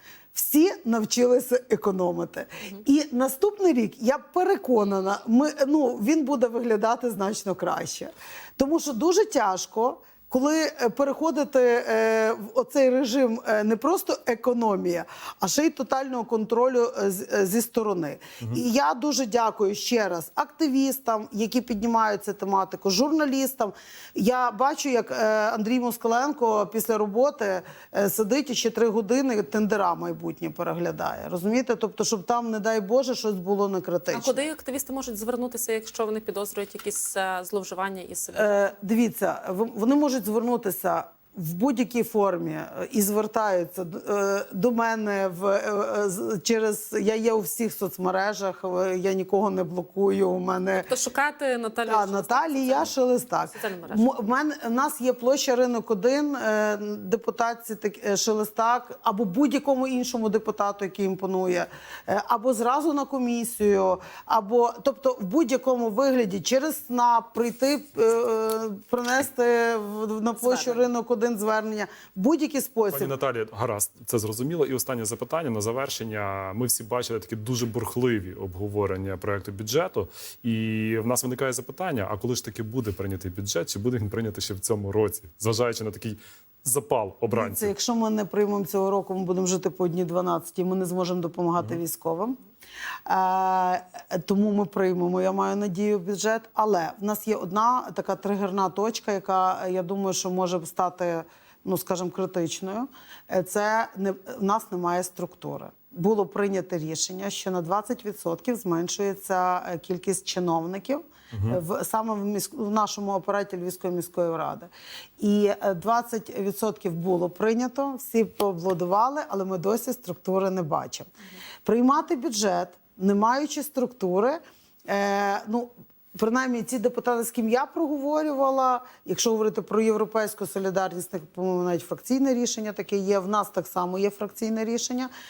всі навчилися економити. І наступний рік я переконана, ми ну він буде виглядати значно краще, тому що дуже тяжко. Коли е, переходити е, в оцей режим е, не просто економія, а ще й тотального контролю зі сторони. І я дуже дякую ще раз активістам, які піднімають цю тематику, журналістам. Я бачу, як е, Андрій Москаленко після роботи е, сидить і ще три години тендера майбутнє переглядає. Розумієте? Тобто, щоб там, не дай Боже, щось було не А куди активісти можуть звернутися, якщо вони підозрюють якісь е, зловживання із себе? Е, дивіться, вони можуть звернутися в будь-якій формі е, і звертаються е, до мене в е, через я є у всіх соцмережах. Я нікого не блокую. У мене То шукати Наталію та, Шелестак, Наталія Шелестак. В мене в нас є площа ринок 1 е, депутатці так- Шелестак або будь-якому іншому депутату, який імпонує, або зразу на комісію, або тобто в будь-якому вигляді через СНАП прийти, принести на площу ринок 1 звернення в будь-який спосіб. Пані Наталі, гаразд, це зрозуміло. І останнє запитання на завершення. Ми всі бачили такі дуже бурхливі обговорення проекту бюджету. І в нас виникає запитання: а коли ж таки буде прийнятий бюджет, чи буде він прийнятий ще в цьому році, зважаючи на такий запал Це обранців? якщо ми не приймемо цього року, ми будемо жити по одній 12, ми не зможемо допомагати військовим. Е, тому ми приймемо, я маю надію, бюджет. Але в нас є одна така тригерна точка, яка я думаю, що може стати, ну скажімо, критичною. Е, Це не в нас немає структури. Було прийнято рішення, що на 20% зменшується е, кількість чиновників в саме в, міськ, в нашому апараті Львівської міської ради. І е, 20% було прийнято, всі поаплодували, але ми досі структури не бачимо. Приймати бюджет, не маючи структури, е, ну. Принаймні, ці депутати, з ким я проговорювала, якщо говорити про європейську солідарність, так, по-моєму, навіть фракційне рішення таке є. В нас так само є фракційне рішення.